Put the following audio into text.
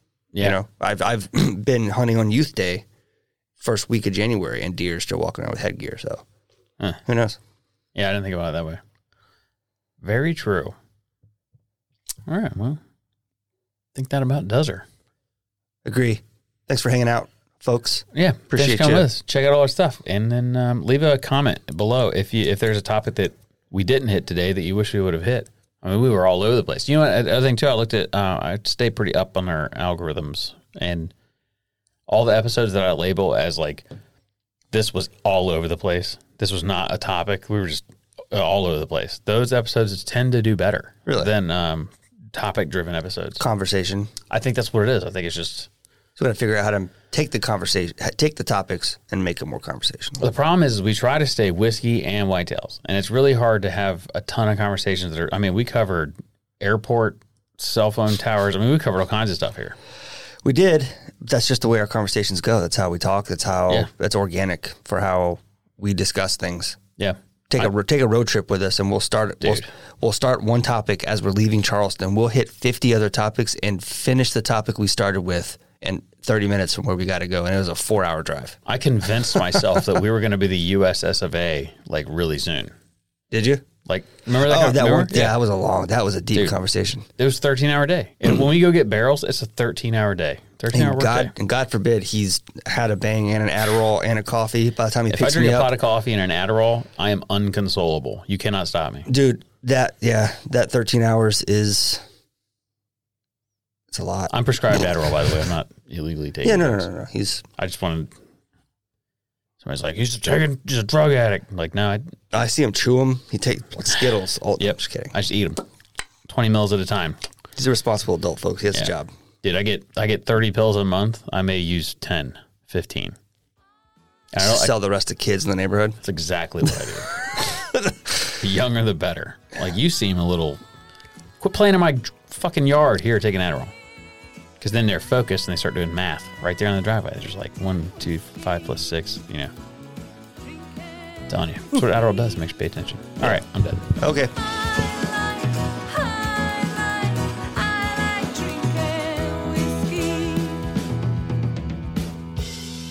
Yeah. You know, I've I've been hunting on Youth Day, first week of January, and deer are still walking around with headgear. So Huh. who knows? Yeah, I didn't think about it that way. Very true. All right, well, I think that about does her. Agree. Thanks for hanging out, folks. Yeah, Appreciate thanks for coming you. with us. Check out all our stuff, and then um, leave a comment below if you if there's a topic that we didn't hit today that you wish we would have hit. I mean, we were all over the place. You know what? Other thing too, I looked at. Uh, I stay pretty up on our algorithms, and all the episodes that I label as like this was all over the place. This was not a topic. We were just uh, all over the place. Those episodes tend to do better Really? than um, topic driven episodes. Conversation. I think that's what it is. I think it's just So we got to figure out how to take the conversation, take the topics, and make it more conversational. The problem is, is we try to stay whiskey and whitetails, and it's really hard to have a ton of conversations that are. I mean, we covered airport, cell phone towers. I mean, we covered all kinds of stuff here. We did. That's just the way our conversations go. That's how we talk. That's how Yeah. that's organic for how we discuss things. Yeah, Take a ro- take a road trip with us, and we'll start. We'll, Dude. we'll start one topic as we're leaving Charleston. We'll hit fifty other topics and finish the topic we started with in thirty minutes from where we got to go, and it was a four hour drive. I convinced myself that we were going to be the USS of A like really soon. Did you? Like, remember that? Oh, con- that remember? one. Yeah, that was a long. That was a deep Dude. conversation. it was thirteen hour day. And when we go get barrels, it's a thirteen hour day. Thirteen hour And work God, day. and God forbid he's had a bang and an Adderall and a coffee. By the time he If I picks drink me a up, pot of coffee and an Adderall, I am unconsolable. You cannot stop me. dude that yeah that 13 hours is it's a lot I'm prescribed Adderall, by the way. I'm not illegally taking. yeah no no drugs. no no he's I just wanted. Somebody's like, he's taking, he's a drug addict. I'm like, no, I, i see him chew him he takes like skittles all Yep. i'm just kidding I just eat them, twenty mils at a time. he's a responsible adult folks he has Yeah. a job Dude, I get I get thirty pills a month. I may use 10, 15. I don't, I, sell the rest to kids in the neighborhood that's exactly what I do. the younger, the better. Like you seem a little. Quit playing in my fucking yard here, taking Adderall. Because then they're focused and they start doing math right there on the driveway. They're just like one, two, five plus six. You know, telling you. That's what Adderall does, makes you pay attention. All right, I'm done. Okay. I like drinking whiskey.